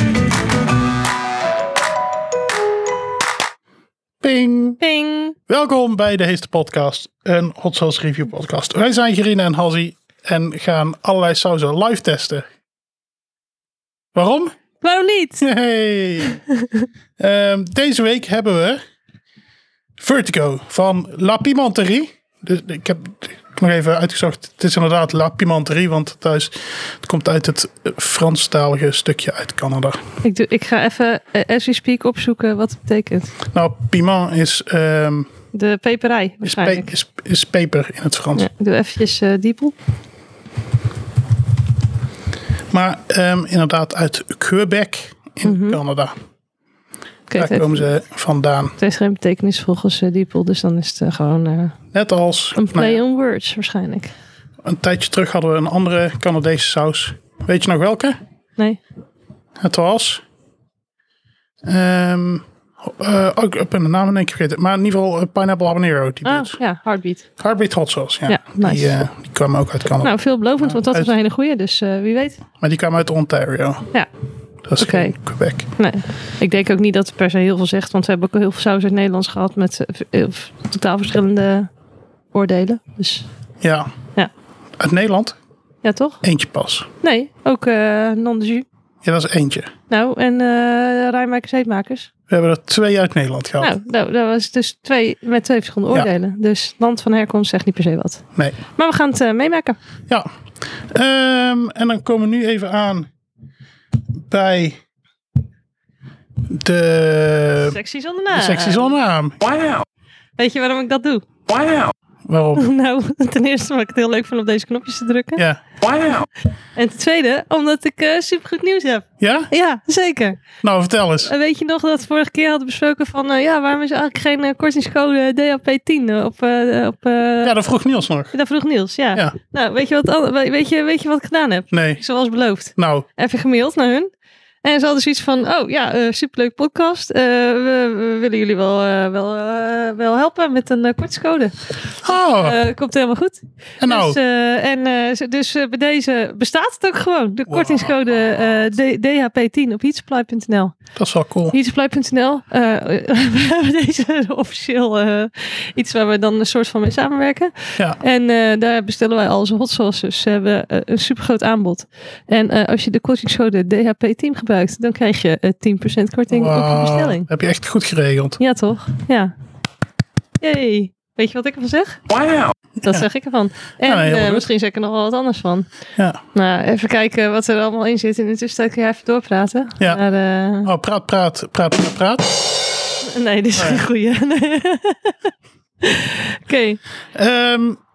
Ping! Ping! Welkom bij de Heeste Podcast, een hot sauce review podcast. Wij zijn Gerine en Hazzy en gaan allerlei sauzen live testen. Waarom? Waarom niet? Hey. Ehm, deze week hebben we Vertigo van La Pimenterie. Dus ik heb het nog even uitgezocht. Het is inderdaad La Pimenterie, want thuis het komt uit het eh, Franstalige stukje uit Canada. Ik, doe, ik ga even eh, as we speak opzoeken wat het betekent. Nou, piment is, ehm, De peperij is, pe- waarschijnlijk. is, is peper in het Frans. Ja, ik doe eventjes eh diep op. Maar ehm, inderdaad uit Quebec in Mhm. Canada. Oké, Daar het heeft- komen ze vandaan. het heeft geen betekenis volgens eh, Diepel, dus dan is het eh, gewoon eh, Net als een nou play ja, on words waarschijnlijk. een tijdje terug hadden we een andere Canadese saus. Weet je nog welke? Nee, Het was. ehm, eh, ook ik ben de naam in één keer vergeten. Maar in ieder geval eh, Pineapple Habanero. Die ah ah. ja, heartbeat. Heartbeat Hot Sauce. Ja, Ja, nice. die, eh, die kwamen ook uit Canada. Nou, veelbelovend, want dat uit- was een hele goeie, dus eh, wie weet. Maar die kwamen uit Ontario. Ja, Dat is Oké. geen Quebec. nee. Ik denk ook niet dat het per se heel veel zegt, want we hebben ook heel veel saus uit Nederlands gehad met eh, v- heel v- totaal verschillende oordelen. Dus Ja. Ja. Uit Nederland. ja, toch? Eentje pas. Nee, ook eh non de jus. Ja, dat is eentje. Nou, en eh rijmakers, eetmakers. We hebben er twee uit Nederland gehad. Nou, nou, dat was dus twee met twee verschillende Ja. oordelen. Dus land van herkomst zegt niet per se wat. Nee. Maar we gaan het eh, meemaken. Ja. Ehm, en dan komen we nu even aan bij de, Sexy zonder de naam. sectie zonder naam. Weet je waarom ik dat doe? Waarom? Nou, ten eerste omdat ik het heel leuk vind om deze knopjes te drukken. Ja. En ten tweede, omdat ik eh supergoed nieuws heb. Ja? Ja, zeker. Nou, vertel eens. En weet je nog dat we vorige keer hadden besproken van... eh, ja, waarom is er eigenlijk geen eh, kortingscode DAP10 op... eh, op eh, Ja, dat vroeg Niels nog. Dat vroeg Niels, ja. Ja. Nou, weet je, wat, an- weet, je, weet je wat ik gedaan heb? Nee. Zoals beloofd. Nou, even gemaild naar hun. En ze hadden zoiets van, oh ja, eh, superleuk podcast. Eh, we, we willen jullie wel, eh, wel, eh, wel helpen met een eh, kortscode. oh, Eh, komt helemaal goed. en nou, Dus, eh, en, eh, ze- dus eh, bij deze bestaat het ook gewoon. De Wow. kortingscode eh, D- DHP10 op heatsupply.nl. dat is wel cool. Heatsupply.nl. eh, we hebben deze officieel eh, iets waar we dan een soort van mee samenwerken. Ja. En eh, daar bestellen wij al onze hot sauces. Ze hebben eh, een supergroot aanbod. En eh, als je de kortingscode DHP-team gebruikt, dan krijg je eh, 10% korting op je Wauw, bestelling. Heb je echt goed geregeld. Ja, toch? Ja. Yay. Weet je wat ik ervan zeg? Dat Ja. zeg ik ervan. En Ja, heel eh, goed. misschien zeg ik er nog wel wat anders van. Ja. Nou, even kijken wat er allemaal in zit. In de tussentijd kun je even doorpraten. Ja. Maar, eh, Oh, praat, praat, praat, praat, praat. nee, dit is Oh, ja. geen goeie. Nee. Oké. Ehm,